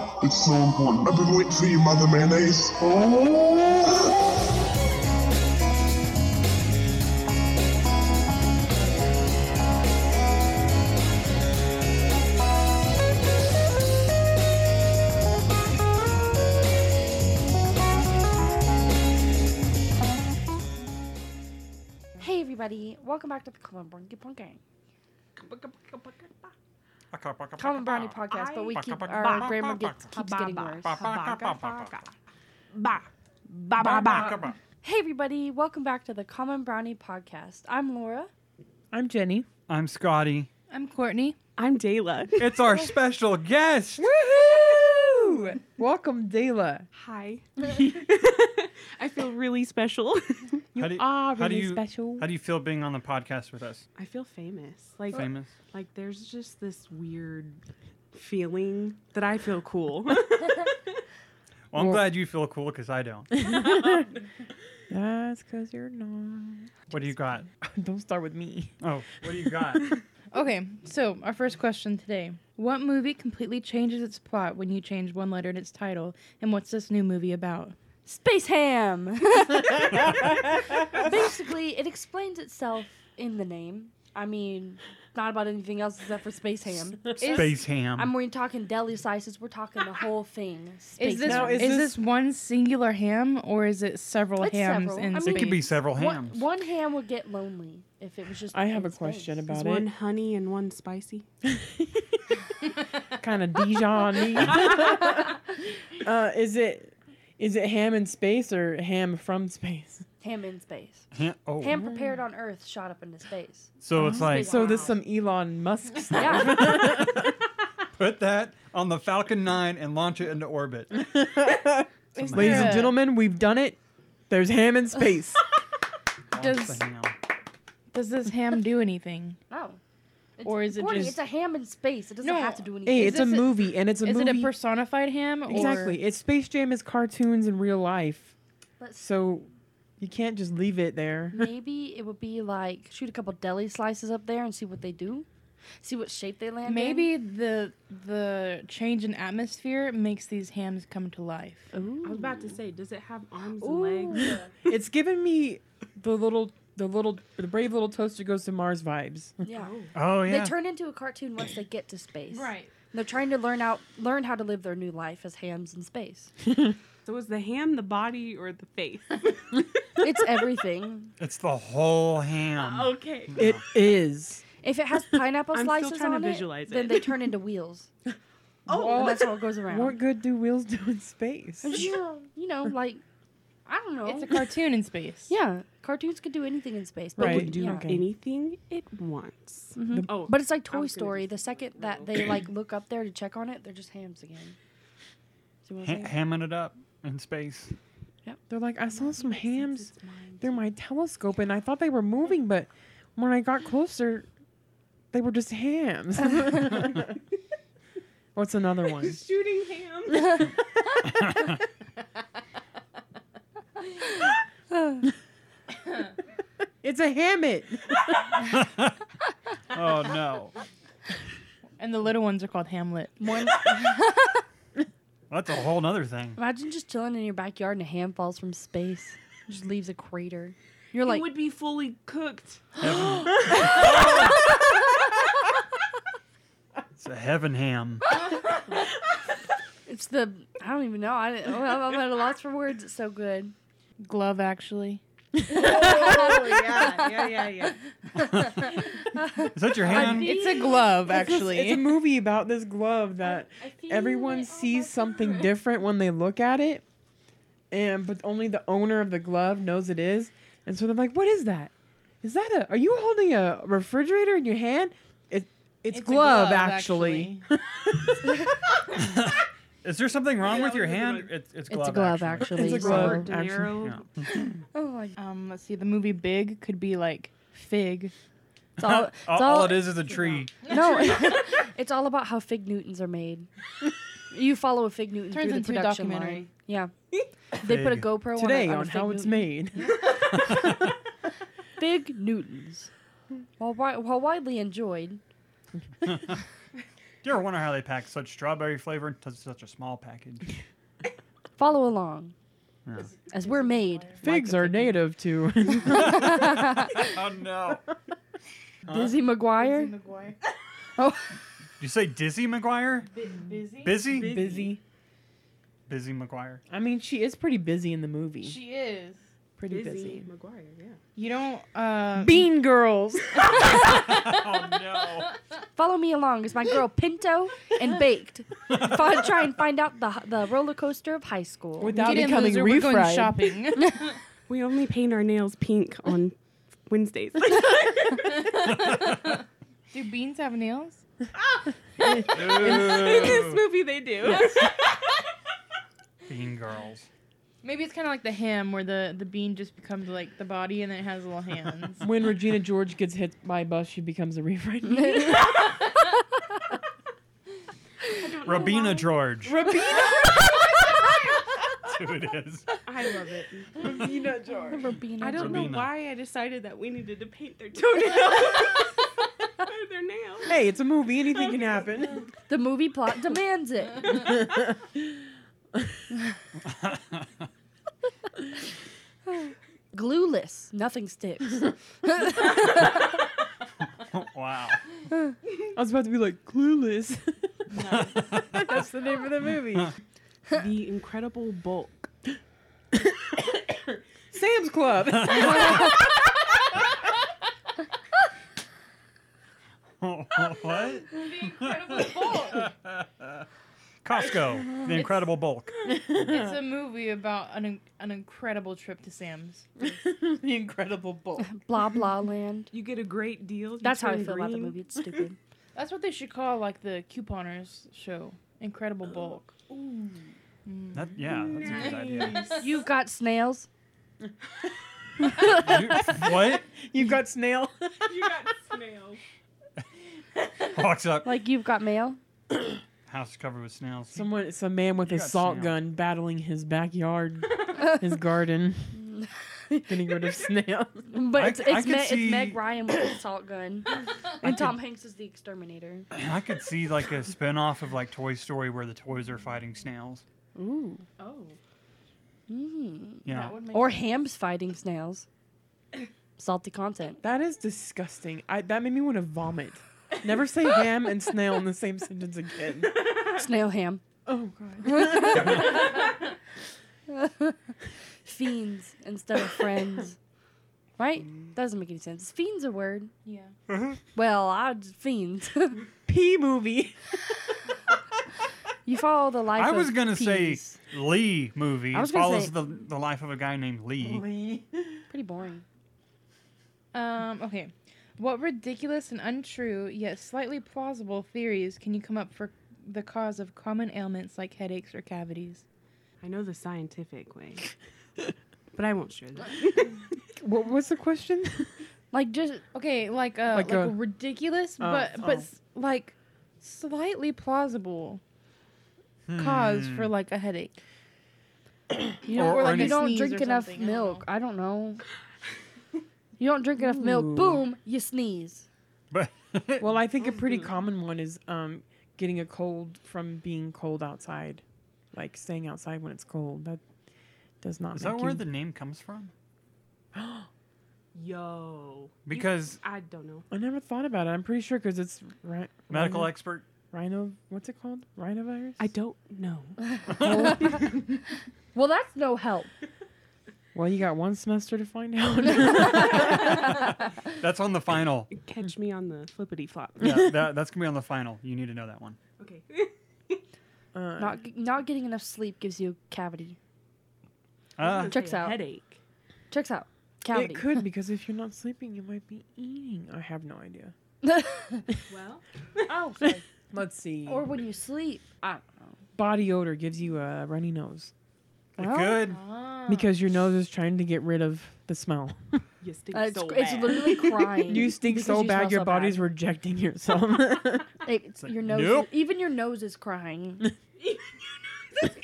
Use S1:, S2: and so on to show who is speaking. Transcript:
S1: It's so important. I've been waiting for you, Mother Mayonnaise.
S2: Hey everybody, welcome back to the Common Brownie Podcast. Common Brownie Podcast, but we keep our grammar get, keeps getting worse.
S3: Ba. Ba ba ba.
S2: Hey everybody, welcome back to the Common Brownie Podcast. I'm Laura.
S3: I'm Jenny.
S4: I'm Scotty.
S5: I'm Courtney.
S6: I'm Dayla.
S4: It's our special guest.
S3: Woohoo! Welcome, Dayla.
S6: Hi. I feel really special.
S4: How do you,
S6: are
S4: how do
S6: really
S4: you-
S6: special.
S4: How do you feel being on the podcast with us?
S6: I feel famous. Like
S4: Famous.
S6: like there's just this weird feeling that I feel cool.
S4: Well, I'm
S3: Well-
S4: glad you feel cool because I don't.
S3: That's because you're not.
S4: What do you got?
S3: Don't start with me.
S4: Oh, what do you got?
S5: Okay, so our first question today. What movie completely changes its plot when you change one letter in its title? And what's this new movie about?
S2: Space Ham! Basically, it explains itself in the name. I mean, not about anything else except for Space Ham.
S4: Space ham.
S2: I'm we're talking deli slices, we're talking the whole thing. Space
S5: Is this
S2: Ham.
S5: is, this, one singular ham or is it several
S2: It's
S5: hams
S2: several.
S5: in
S2: I mean-
S4: it
S5: space?
S4: could be several
S2: one,
S4: hams.
S2: one ham would get lonely if it was just.
S3: I have
S2: in
S3: a
S2: space.
S3: question
S6: Is
S3: about
S6: one
S3: it.
S6: honey and one spicy?
S3: Kind of Dijon. uh, is it is it ham in space or ham from space?
S2: Ham in space.
S4: Ham- oh,
S2: Ham prepared on Earth, shot up into space.
S4: so it's like
S3: So this
S2: Wow.
S3: some Elon Musk stuff.
S2: Yeah.
S4: put that on the Falcon 9 and launch it into orbit.
S5: Is
S3: Ladies
S5: there
S3: and
S5: a-
S3: gentlemen, we've done it. There's ham in space.
S4: Launch
S5: Does-
S4: the ham.
S5: Does this ham do anything?
S2: no. It's,
S5: Or is it
S2: Courtney,
S5: just-
S2: It's a ham in space. It doesn't
S5: No.
S2: have to do anything.
S3: hey,
S5: Is
S3: it's a
S5: this a-
S3: movie, and it's a
S5: is
S3: movie.
S5: it a personified ham? Or
S3: Exactly. It's Space Jam is cartoons in real life.
S2: Let's-
S3: So you can't just leave it there.
S2: Maybe it would be like shoot a couple deli slices up there and see what they do, see what shape they land. in.
S5: Maybe the the change in atmosphere makes these hams come to life.
S6: I was about to say, does it have arms and legs?
S2: Ooh.
S3: it's given me the little the little the brave little toaster goes to Mars vibes.
S2: yeah.
S4: Oh, yeah.
S2: They turn into a cartoon once they get to space. They're trying to learn out learn how to live their new life as hams in space.
S6: So is the ham the body or the face?
S2: It's everything.
S4: it's the whole ham.
S6: okay.
S3: It is.
S2: If it has pineapple
S6: I'm still
S2: slices
S6: trying to
S2: on
S6: visualize
S2: it, then
S6: it.
S2: they turn into wheels.
S3: Oh.
S2: and that's how it goes around.
S3: What good do wheels do in space?
S2: you know, like I don't know.
S5: It's a cartoon in space.
S2: yeah, cartoons could do anything in space, but
S3: Right.
S2: we-
S3: Would do
S2: yeah.
S3: okay.
S6: Anything it wants. Oh,
S2: But it's like Toy
S6: was gonna
S2: Story.
S6: just-
S2: The second that they like look up there to check on it, they're just hams again. See what I'm
S4: Ha-
S2: saying?
S4: hamming it up in space.
S3: They're like, I saw some hams through my telescope and I thought they were moving, but when I got closer, they were just hams. What's another one?
S6: shooting ham.
S3: It's a hammock.
S4: Oh, no.
S5: And the little ones are called Hamlet.
S2: One,
S4: That's a whole nother thing.
S2: imagine just chilling in your backyard and a ham falls from space, just leaves a crater. You're like,
S6: it would be fully cooked.
S4: It's a heaven ham.
S2: it's the I don't even know. I didn't, I'm I'm at a loss for words. It's so good.
S5: Glove, actually.
S6: yeah, yeah, yeah, yeah.
S4: Is that your hand?
S5: It's a glove,
S3: It's a
S5: actually.
S3: movie about this glove that everyone sees something different when they look at it, and but only the owner of the glove knows it is, and so they're like, "What is that? Is that a? Are you holding a refrigerator in your hand? It, it's,
S5: It's a
S3: glove,
S5: glove,
S3: actually.
S4: Is there something wrong with your
S6: was a good
S4: hand?
S6: one.
S4: It's, it's glove.
S2: It's a glove
S4: actually.
S2: actually.
S3: It's a glove.
S6: Robert De
S3: actually,
S6: Niro.
S4: yeah.
S2: Oh my god.
S5: Um, let's see. The movie Big could be like Fig.
S2: It's all, it's
S4: all,
S2: all-
S4: all it is is a tree.
S2: No, it's all about how fig Newtons are made. You follow a fig Newton
S5: Turns
S2: through the
S5: into a
S2: production
S5: documentary.
S2: line. Yeah, they put a
S4: Fig.
S2: GoPro
S3: Today
S2: on, a,
S3: on
S2: a
S3: how
S2: fig
S3: it's
S2: Newton.
S3: made.
S2: Fig Newtons, while, wi- while widely enjoyed,
S4: Do you ever wonder how they pack such strawberry flavor into such a small package?
S2: Follow along. As we're made.
S3: Figs
S2: like
S3: are native to.
S4: oh no! Did
S2: a- Dizzy McGuire.
S4: you say Dizzy McGuire?
S5: busy.
S4: Busy? Busy,
S3: busy.
S4: McGuire.
S3: I mean, she is pretty busy in the movie.
S5: She is.
S3: pretty
S6: Busy,
S3: busy.
S6: McGuire, yeah.
S5: You don't. Uh,
S3: Bean Girls.
S4: oh no!
S2: Follow me along is my girl Pinto and Baked. Fi- try and find out the the roller coaster of high school.
S3: Without
S5: get in,
S3: becoming
S5: loser, we're going
S3: refried.
S5: shopping.
S6: We only paint our nails pink on Wednesdays.
S5: Do beans have nails?
S6: this
S4: Ooh.
S6: movie, they do.
S4: Bean girls.
S5: Maybe it's kind of like the ham, where the the bean just becomes like the body, and then it has little hands.
S3: when Regina George gets hit by a bus, she becomes a refried.
S4: Rabina George.
S3: Rabina,
S4: That's who it is.
S6: I love it.
S3: Rabina George.
S6: I don't know
S4: Verbena.
S6: why I decided that we needed to paint their toenails. Or their nails.
S3: Hey, it's a movie. Anything can happen.
S2: The movie plot demands it. Glueless, nothing sticks.
S4: wow.
S3: I was about to be like clueless. That's the name of the movie.
S6: The Incredible Bulk.
S3: Sam's Club.
S4: what? Costco. The Incredible Bulk.
S5: it's a movie about an an incredible trip to Sam's.
S3: the Incredible Bulk.
S2: Blah blah land.
S6: You get a great deal. you
S2: That's how I
S6: turn
S2: feel about the
S6: green.
S2: movie. It's stupid.
S5: That's what they should call like the couponers show. Incredible bulk.
S4: That, yeah, that's a good idea.
S2: You've got snails.
S4: You- what?
S3: You've got snail.
S6: You got snails.
S4: Walks up.
S2: Like you've got mail.
S4: House is covered with snails.
S3: Someone, it's a man with
S4: You
S3: a
S4: got
S3: salt
S4: snail.
S3: gun battling his backyard, his garden, getting rid of snails.
S2: But
S4: I-
S2: it's
S4: I
S2: it's,
S4: could
S2: Me- it's
S4: see-
S2: Meg Ryan with a salt gun. And Tom Hanks is the exterminator.
S4: I could see like a spin off of like Toy Story where the toys are fighting snails.
S2: Ooh.
S5: Oh,
S4: Yeah.
S5: that would make.
S2: Or hams fighting snails. Salty content.
S3: That is disgusting. I that made me want to vomit. Never say ham and snail in the same sentence again.
S2: Snail ham.
S3: Oh god.
S2: Fiends instead of friends. Right? That doesn't make any sense. Is fiends a word?
S5: yeah.
S2: Well, I fiends.
S3: P movie.
S2: you follow the life.
S4: I
S2: of
S4: was gonna
S2: peas.
S4: say Lee movie
S2: I was gonna
S4: follows
S2: say-
S4: the the life of a guy named Lee.
S2: pretty boring.
S5: Um. Okay. What ridiculous and untrue, yet slightly plausible theories can you come up for the cause of common ailments like headaches or cavities?
S6: I know the scientific way, but I won't share that.
S3: What was the question?
S2: Like just
S5: Okay, like uh,
S3: Like
S5: like,
S3: a-
S5: ridiculous,
S2: uh,
S3: Oh,
S5: but but
S3: oh.
S5: s like slightly plausible cause for like a headache. You
S4: Or- or an
S2: Hmm. you
S5: a
S2: don't
S5: sneeze
S2: drink
S5: or
S2: enough
S5: something, I don't
S2: milk. I don't know. You don't drink enough
S3: Ooh.
S2: milk. Boom, you sneeze.
S4: But
S3: Well, I think a pretty common one is um getting a cold from being cold outside, like staying outside when it's cold. That does not.
S4: is
S3: make
S4: that where
S3: you-
S4: the name comes from?
S6: Yo,
S4: Because
S6: I don't know.
S3: I never thought about it. I'm pretty sure because it's ri-
S4: medical
S3: rhino,
S4: expert
S3: rhino. What's it called? Rhinovirus.
S6: I don't know.
S2: Well, that's no help.
S3: well, you got one semester to find out.
S4: that's on the final.
S6: Catch me on the flippity flop.
S4: yeah, that, that's gonna be on the final. You need to know that one.
S6: Okay.
S3: Uh,
S2: Not g- not getting enough sleep gives you cavity.
S4: Uh,
S2: Checks
S6: Say a
S2: out.
S6: Headache.
S2: Checks out cavity.
S3: It could because if you're not sleeping, you might be eating. I have no idea.
S6: Well,
S2: oh, sorry.
S3: Let's see.
S2: or
S3: Or
S2: when you sleep. I don't know.
S3: body odor gives you a runny nose
S4: it
S2: Well,
S4: could.
S5: Ah.
S3: because your nose is trying to get rid of the smell.
S6: you stink
S2: Uh, it's,
S6: so
S2: it's
S6: bad.
S2: literally crying.
S3: You stink
S2: because
S3: so
S2: you smell
S3: bad, your
S2: so
S3: body's
S2: bad.
S3: rejecting yourself.
S2: It- it's-
S4: like,
S2: your nose.
S4: nope.
S2: Even your nose is crying.